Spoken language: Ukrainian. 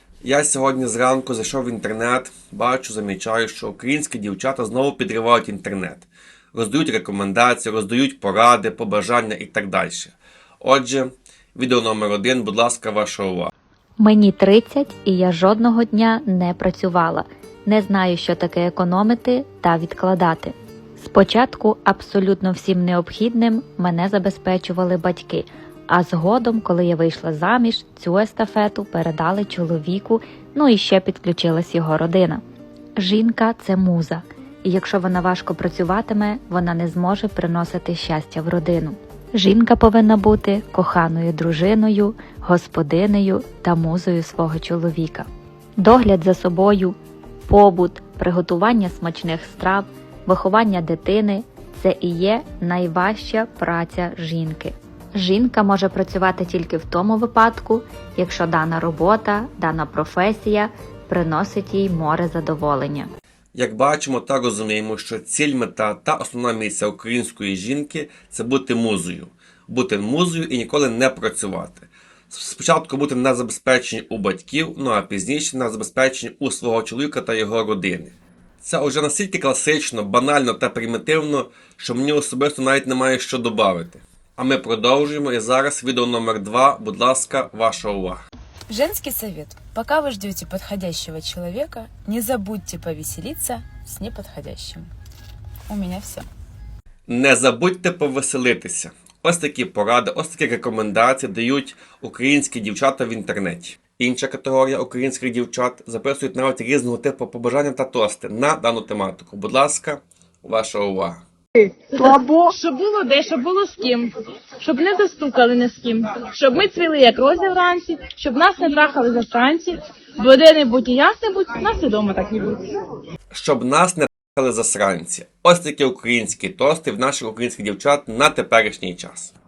Я сьогодні зранку зайшов в інтернет, бачу, замічаю, що українські дівчата знову підривають інтернет, роздають рекомендації, роздають поради, побажання і так далі. Отже, відео номер один, будь ласка, ваша увага. Мені 30 і я жодного дня не працювала. Не знаю, що таке економити та відкладати. Спочатку абсолютно всім необхідним мене забезпечували батьки, а згодом, коли я вийшла заміж, цю естафету передали чоловіку, ну і ще підключилась його родина. Жінка це муза, і якщо вона важко працюватиме, вона не зможе приносити щастя в родину. Жінка повинна бути коханою дружиною, господинею та музою свого чоловіка. Догляд за собою, побут, приготування смачних страв, виховання дитини це і є найважча праця жінки. Жінка може працювати тільки в тому випадку, якщо дана робота, дана професія приносить їй море задоволення. Як бачимо та розуміємо, що ціль мета та основна місія української жінки це бути музою. Бути музою і ніколи не працювати. Спочатку бути на забезпеченні у батьків, ну а пізніше на забезпеченні у свого чоловіка та його родини. Це вже настільки класично, банально та примітивно, що мені особисто навіть немає що додати. А ми продовжуємо і зараз відео номер 2 будь ласка, ваша увага. Женский совет. Пока вы ждете подходящего человека, не забудьте повеселиться с неподходящим. У меня все. Не забудьте повеселитися. Ось такі поради, ось такі рекомендації дають українські дівчата в інтернеті. Інша категорія українських дівчат записують навіть різного типу побажання та тости на дану тематику. Будь ласка, ваша увага. Слабо. Щоб було де, щоб було з ким, щоб не застукали ні з ким, щоб ми цвіли як рози вранці, щоб нас не трахали за станці, бо де-небудь і як-небудь, нас і дома так не. Щоб нас не т**али засранці. Ось такі українські тости в наших українських дівчат на теперішній час.